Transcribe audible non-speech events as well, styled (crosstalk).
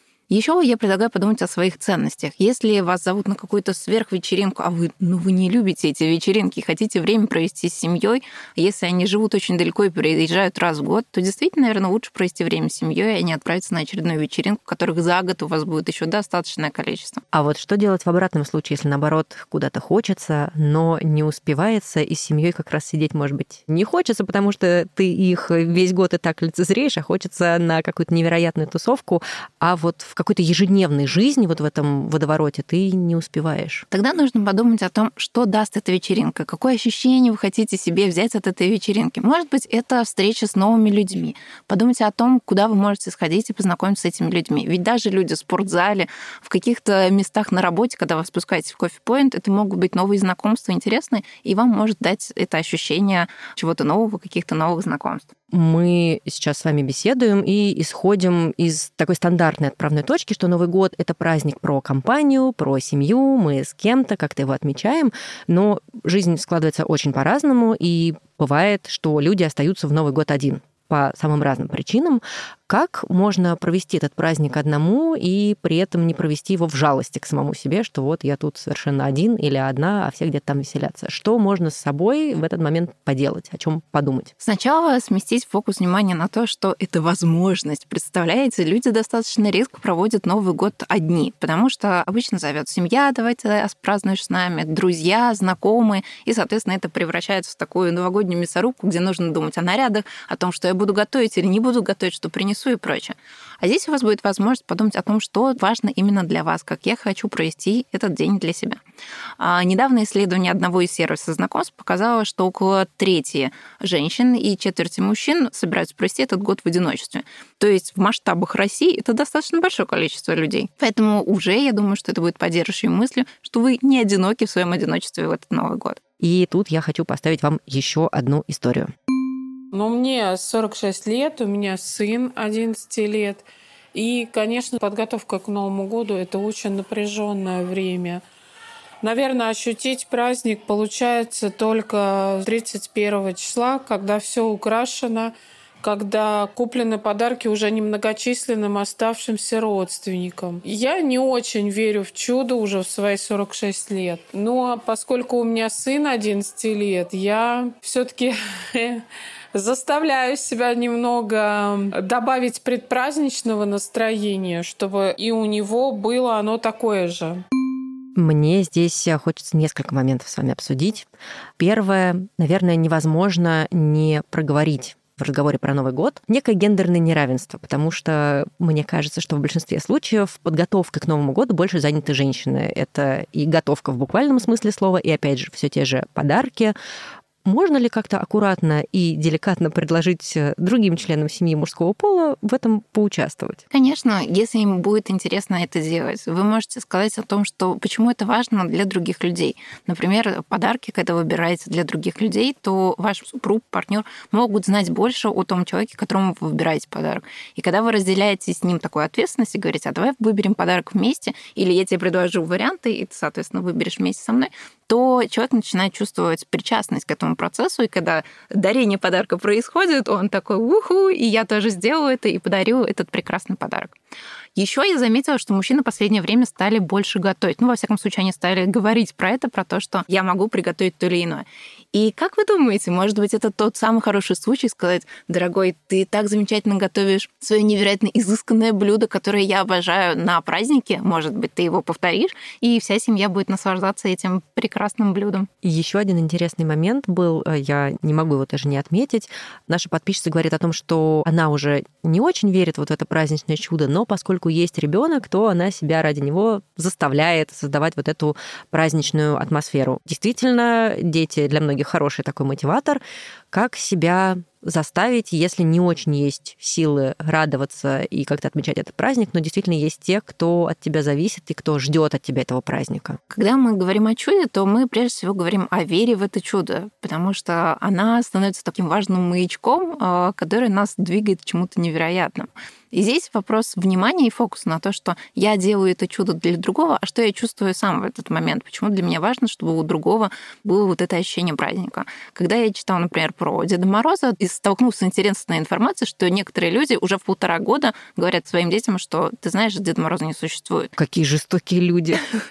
Еще я предлагаю подумать о своих ценностях. Если вас зовут на какую-то сверхвечеринку, а вы, ну, вы не любите эти вечеринки, хотите время провести с семьей, если они живут очень далеко и приезжают раз в год, то действительно, наверное, лучше провести время с семьей, а не отправиться на очередную вечеринку, которых за год у вас будет еще достаточное количество. А вот что делать в обратном случае, если наоборот куда-то хочется, но не успевается, и с семьей как раз сидеть, может быть, не хочется, потому что ты их весь год и так лицезреешь, а хочется на какую-то невероятную тусовку, а вот какой-то ежедневной жизни, вот в этом водовороте, ты не успеваешь. Тогда нужно подумать о том, что даст эта вечеринка, какое ощущение вы хотите себе взять от этой вечеринки. Может быть, это встреча с новыми людьми. Подумайте о том, куда вы можете сходить и познакомиться с этими людьми. Ведь даже люди в спортзале, в каких-то местах на работе, когда вы спускаетесь в кофе-поинт, это могут быть новые знакомства интересные, и вам может дать это ощущение чего-то нового, каких-то новых знакомств мы сейчас с вами беседуем и исходим из такой стандартной отправной точки, что Новый год — это праздник про компанию, про семью, мы с кем-то как-то его отмечаем, но жизнь складывается очень по-разному, и бывает, что люди остаются в Новый год один по самым разным причинам. Как можно провести этот праздник одному и при этом не провести его в жалости к самому себе, что вот я тут совершенно один или одна, а все где-то там веселятся? Что можно с собой в этот момент поделать, о чем подумать? Сначала сместить фокус внимания на то, что это возможность. Представляете, люди достаточно редко проводят Новый год одни, потому что обычно зовет семья, давайте празднуешь с нами, друзья, знакомые, и, соответственно, это превращается в такую новогоднюю мясорубку, где нужно думать о нарядах, о том, что я буду готовить или не буду готовить, что принесу и прочее. А здесь у вас будет возможность подумать о том, что важно именно для вас, как я хочу провести этот день для себя. А, недавно исследование одного из сервисов знакомств показало, что около трети женщин и четверти мужчин собираются провести этот год в одиночестве. То есть в масштабах России это достаточно большое количество людей. Поэтому уже я думаю, что это будет поддерживающей мыслью, что вы не одиноки в своем одиночестве в этот Новый год. И тут я хочу поставить вам еще одну историю. Но мне 46 лет, у меня сын 11 лет. И, конечно, подготовка к Новому году – это очень напряженное время. Наверное, ощутить праздник получается только 31 числа, когда все украшено, когда куплены подарки уже немногочисленным оставшимся родственникам. Я не очень верю в чудо уже в свои 46 лет. Но поскольку у меня сын 11 лет, я все-таки (laughs) заставляю себя немного добавить предпраздничного настроения, чтобы и у него было оно такое же. Мне здесь хочется несколько моментов с вами обсудить. Первое, наверное, невозможно не проговорить в разговоре про Новый год некое гендерное неравенство, потому что мне кажется, что в большинстве случаев подготовкой к Новому году больше заняты женщины. Это и готовка в буквальном смысле слова, и опять же все те же подарки, можно ли как-то аккуратно и деликатно предложить э, другим членам семьи мужского пола в этом поучаствовать? Конечно, если им будет интересно это делать. Вы можете сказать о том, что почему это важно для других людей. Например, подарки, когда вы выбираете для других людей, то ваш супруг, партнер могут знать больше о том человеке, которому вы выбираете подарок. И когда вы разделяете с ним такую ответственность и говорите, а давай выберем подарок вместе, или я тебе предложу варианты, и ты, соответственно, выберешь вместе со мной, то человек начинает чувствовать причастность к этому процессу, и когда дарение подарка происходит, он такой, уху, и я тоже сделаю это и подарю этот прекрасный подарок. Еще я заметила, что мужчины в последнее время стали больше готовить. Ну, во всяком случае, они стали говорить про это, про то, что я могу приготовить то или иное. И как вы думаете, может быть, это тот самый хороший случай сказать, дорогой, ты так замечательно готовишь свое невероятно изысканное блюдо, которое я обожаю на празднике, может быть, ты его повторишь, и вся семья будет наслаждаться этим прекрасным блюдом. Еще один интересный момент был, э, я не могу его даже не отметить. Наша подписчица говорит о том, что она уже не очень верит вот в это праздничное чудо, но поскольку есть ребенок, то она себя ради него заставляет создавать вот эту праздничную атмосферу. Действительно, дети для многих хороший такой мотиватор, как себя заставить, если не очень есть силы радоваться и как-то отмечать этот праздник, но действительно есть те, кто от тебя зависит и кто ждет от тебя этого праздника. Когда мы говорим о чуде, то мы прежде всего говорим о вере в это чудо, потому что она становится таким важным маячком, а, который нас двигает к чему-то невероятному. И здесь вопрос внимания и фокуса на то, что я делаю это чудо для другого, а что я чувствую сам в этот момент. Почему для меня важно, чтобы у другого было вот это ощущение праздника. Когда я читала, например, про Деда Мороза, и столкнулся с интересной информацией, что некоторые люди уже в полтора года говорят своим детям, что ты знаешь, Деда Мороза не существует. Какие жестокие люди.